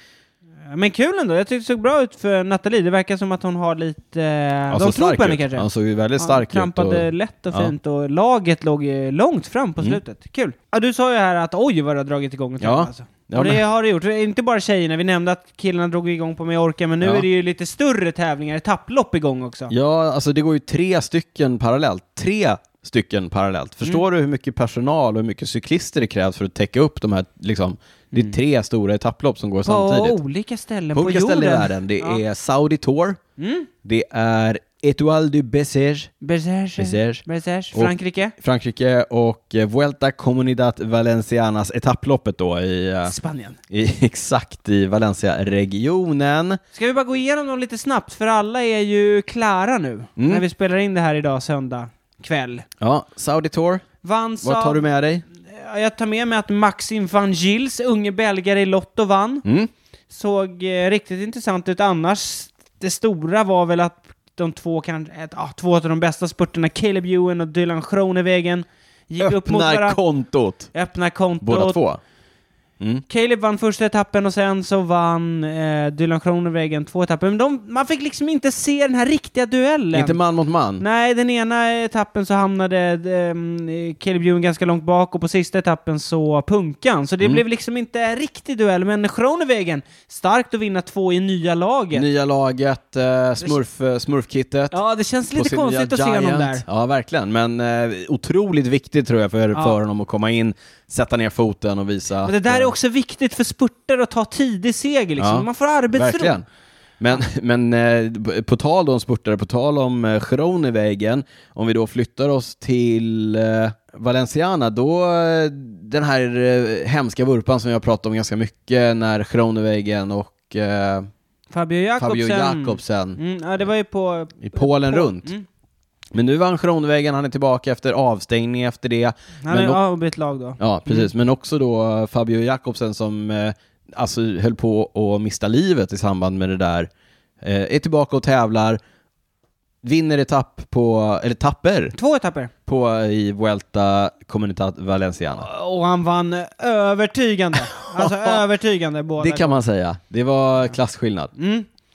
Eh, Men kul ändå. Jag tyckte det såg bra ut för Nathalie. Det verkar som att hon har lite... eh, Han såg De tror Alltså, stark på henne ut. kanske. Han såg ju väldigt Ja, stark ut. trampade lätt och Ja. fint och laget låg eh, långt fram på Mm. slutet. Kul! Ja, du sa ju här att oj vad det har dragit igång ett Ja. tag, alltså. Ja, och det men- har det gjort. Inte bara tjejerna, vi nämnde att killarna drog igång på Mallorca, men nu Ja. är det ju lite större tävlingar, etapplopp igång också. Ja, alltså det går ju tre stycken parallellt. Tre stycken parallellt. Mm. Förstår du hur mycket personal och hur mycket cyklister det krävs för att täcka upp de här, liksom, det är tre stora etapplopp som går Mm. på samtidigt. olika ställen På på, olika jorden. ställen i världen. Det Ja. är Saudi Tour, Mm. det är Étoile du Bessège, Bersage, Bessège, Bersage, Och- Frankrike, Frankrike och eh, Vuelta Comunidad Valencianas etapploppet då i, eh, Spanien. i exakt i Valencia-regionen. Ska vi bara gå igenom dem lite snabbt, för alla är ju klara nu, Mm. när vi spelar in det här idag söndag kväll. Ja, Saudi Tour, Vanns vad tar av- du med dig? Ja, Jag tar med mig att Maxim van Gils, unge belgare i Lotto, vann. Mm. Såg eh, riktigt intressant ut annars. Det stora var väl att de två, kan, ett, ah, två av de bästa spurterna, Caleb Ewan och Dylan Groenewegen, gick upp mot Öppnar varandra. kontot, öppna kontot. båda två. Mm. Caleb vann första etappen och sen så vann eh, Dylan Groenewegen två etapper. Men de, man fick liksom inte se den här riktiga duellen. Inte man mot man. Nej, den ena etappen så hamnade um, Caleb Ewan ganska långt bak och på sista etappen så punkan. Så Mm. det blev liksom inte en riktig duell, men Groenewegen, starkt att vinna två i nya laget. Nya laget, eh, smurf, eh, smurfkittet. ja, det känns på lite sin nya konstigt att se honom Giant. där. Ja, verkligen. Men eh, otroligt viktigt tror jag för, Ja. för honom att komma in, sätta ner foten och visa. Men det att, där är eh, också viktigt för spurter att ta tidig seger liksom. Ja, Man får arbetsro. Verkligen. Men, men eh, b- på tal om spurtare, på tal om eh, Giron i vägen, om vi då flyttar oss till eh, Valenciana, då eh, den här eh, hemska vurpan som jag pratat om ganska mycket när Giron i vägen och eh, Fabio Jakobsen. Fabio Jakobsen Mm, ja, det var ju på... i Polen på- runt. Mm. Men nu vann Giron i vägen, han är tillbaka efter avstängning efter det. Han Men är o- ja, bytt lag då. Ja, precis. Men också då eh, Fabio Jakobsen som eh, alltså höll på att mista livet i samband med det där. Eh, är tillbaka och tävlar, vinner etapp på, eller tapper Två etapper. på i Vuelta Comunitat Valenciana. Och han vann övertygande. Alltså övertygande båda. Det kan man säga. Det var klasskillnad. Mm.